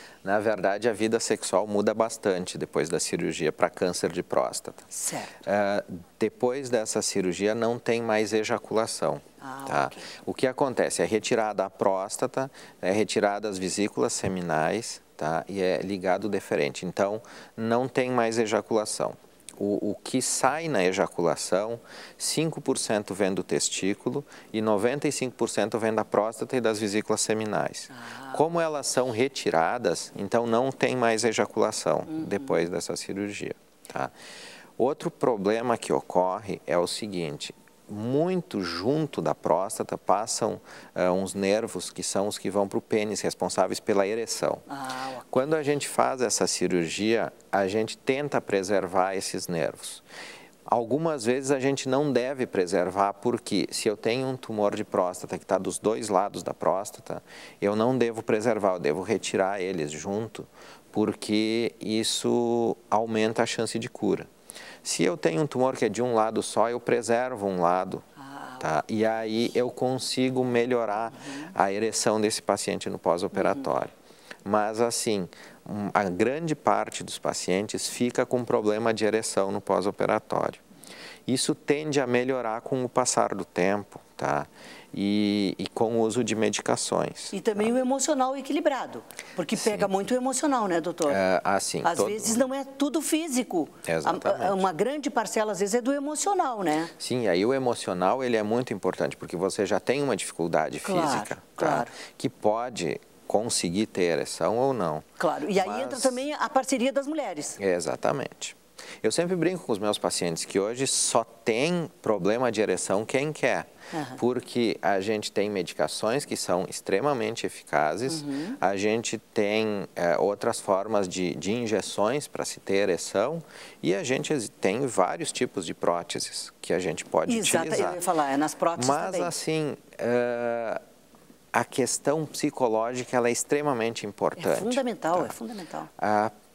Na verdade, a vida sexual muda bastante depois da cirurgia para câncer de próstata. Certo. Uh, depois dessa cirurgia não tem mais ejaculação. Ah, tá? Okay. O que acontece? É retirada a próstata, é retirada as vesículas seminais tá? e é ligado o deferente. Então, não tem mais ejaculação o, o que sai na ejaculação, 5% vem do testículo e 95% vem da próstata e das vesículas seminais. Ah. Como elas são retiradas, então não tem mais ejaculação uhum. depois dessa cirurgia. Tá? Outro problema que ocorre é o seguinte, muito junto da próstata passam uh, uns nervos que são os que vão para o pênis, responsáveis pela ereção. Ah. Quando a gente faz essa cirurgia, a gente tenta preservar esses nervos. Algumas vezes a gente não deve preservar, porque se eu tenho um tumor de próstata que está dos dois lados da próstata, eu não devo preservar, eu devo retirar eles junto, porque isso aumenta a chance de cura. Se eu tenho um tumor que é de um lado só, eu preservo um lado. Ah, tá? E aí eu consigo melhorar uhum. a ereção desse paciente no pós-operatório. Uhum. Mas assim, a grande parte dos pacientes fica com problema de ereção no pós-operatório. Isso tende a melhorar com o passar do tempo, tá? e, e, com o uso de medicações. E também tá? o emocional equilibrado, porque Sim. pega muito o emocional, né, doutor? É, assim, às todo... vezes não é tudo físico. Exatamente. uma grande parcela, às vezes, é do emocional, né? Sim, aí o emocional ele é muito importante, porque você já tem uma dificuldade claro, física, tá? claro. que pode conseguir ter ereção ou não. Claro, e aí Mas... entra também a parceria das mulheres. Exatamente. Eu sempre brinco com os meus pacientes que hoje só tem problema de ereção quem quer. Uhum. Porque a gente tem medicações que são extremamente eficazes, uhum. a gente tem é, outras formas de, de injeções para se ter ereção e a gente tem vários tipos de próteses que a gente pode Exato, utilizar. eu ia falar, é nas próteses Mas também. assim, uh, a questão psicológica ela é extremamente importante. É fundamental, tá? é fundamental. A,